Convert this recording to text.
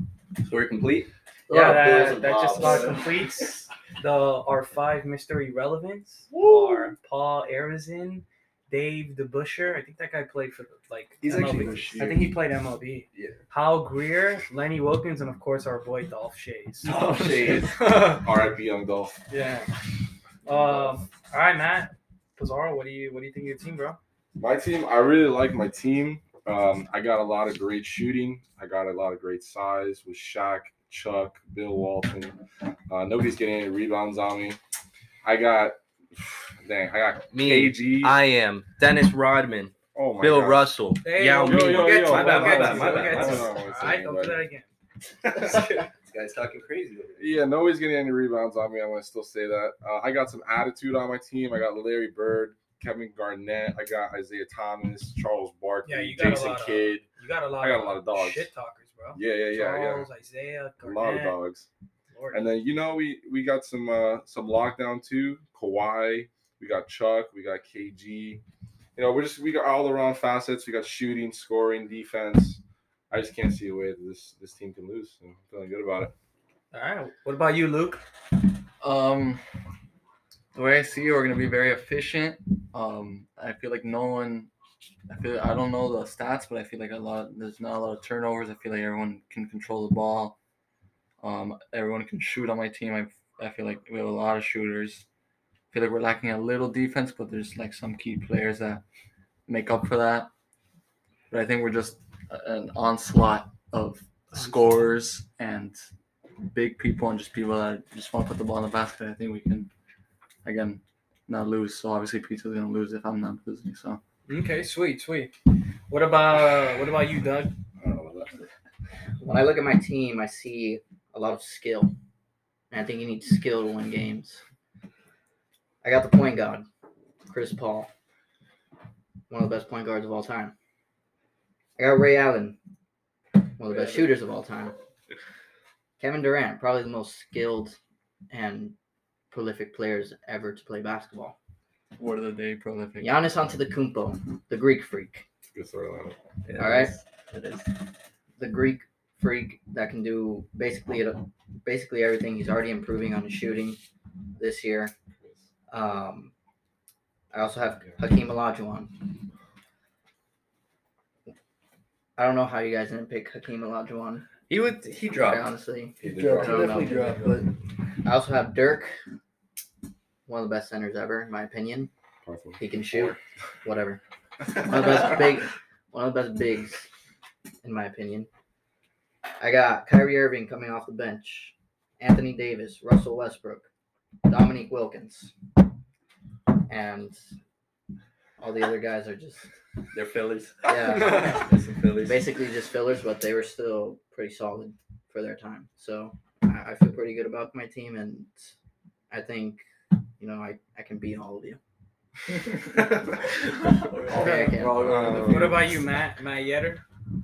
So we're complete. Yeah, Bills that, and that just Bobs. about completes the our five mystery relevance. Are Paul Arizin, Dave the Busher. I think that guy played for like He's actually- MLB. I think he played MLB. Yeah. Hal Greer, Lenny Wilkins, and of course our boy Dolph Shays. Oh, shit. R.I.P. Young Dolph. Yeah. Um. All right, Matt Pizarro. What do you What do you think of your team, bro? My team, I really like my team. Um, I got a lot of great shooting. I got a lot of great size with Shaq, Chuck, Bill Walton. Uh, nobody's getting any rebounds on me. I got, dang, I got Me. KG. I am Dennis Rodman, oh my Bill God. Russell, Hey, Yao yo, Ming. yo, yo, my bad, my we'll get bad, my to it, bad. we'll my get to bad. it. All right, don't do that again. this guy's talking crazy. Yeah, nobody's getting any rebounds on me. I'm gonna still say that. Uh, I got some attitude on my team. I got Larry Bird, Kevin Garnett. I got Isaiah Thomas, Charles Barkley, Yeah, you got a Jason lot of- Kidd. You got a lot. I got a lot of dogs. Shit talkers, bro. Yeah, yeah, yeah, yeah. Charles, Isaiah, A Garnett, lot of dogs. Lord. And then you know we we got some uh some lockdown too. Kawhi, we got Chuck, we got KG. You know, we're just we got all around facets. We got shooting, scoring, defense. I just can't see a way that this this team can lose. So I'm feeling good about it. All right. What about you, Luke? Um, the way I see it, we're gonna be very efficient. Um, I feel like no one. I feel I don't know the stats, but I feel like a lot. There's not a lot of turnovers. I feel like everyone can control the ball. Um, everyone can shoot on my team. I I feel like we have a lot of shooters. I feel like we're lacking a little defense, but there's like some key players that make up for that. But I think we're just a- an onslaught of scorers and big people and just people that just want to put the ball in the basket. I think we can, again, not lose. So obviously, Pizza's gonna lose if I'm not losing. So Okay, sweet, sweet. What about What about you, Doug? I don't know about that. When I look at my team, I see a lot of skill. And I think you need skill to win games. I got the point guard, Chris Paul, one of the best point guards of all time. I got Ray Allen, one of the best shooters of all time. Kevin Durant, probably the most skilled and prolific players ever to play basketball. word of the day, prolific. Giannis Antetokounmpo, the Greek freak. Good storyline. Yeah, All right. It is. the Greek freak that can do basically it, basically everything. He's already improving on his shooting this year. Um, I also have Hakeem Olajuwon. I don't know how you guys didn't pick Hakeem Olajuwon. He would. He Quite dropped. honestly, He did I drop don't it. know. I also have Dirk, one of the best centers ever, in my opinion. Awesome. He can shoot, whatever. One of the best big, one of the best bigs, in my opinion. I got Kyrie Irving coming off the bench, Anthony Davis, Russell Westbrook, Dominique Wilkins, and all the other guys are just They're Phillies. Yeah. They're some Phillies. basically just fillers, but they were still pretty solid for their time. So I, I feel pretty good about my team, and I think you know I, I can beat all of you. Okay, I can. Um, What about you, Matt? Matt Yetter.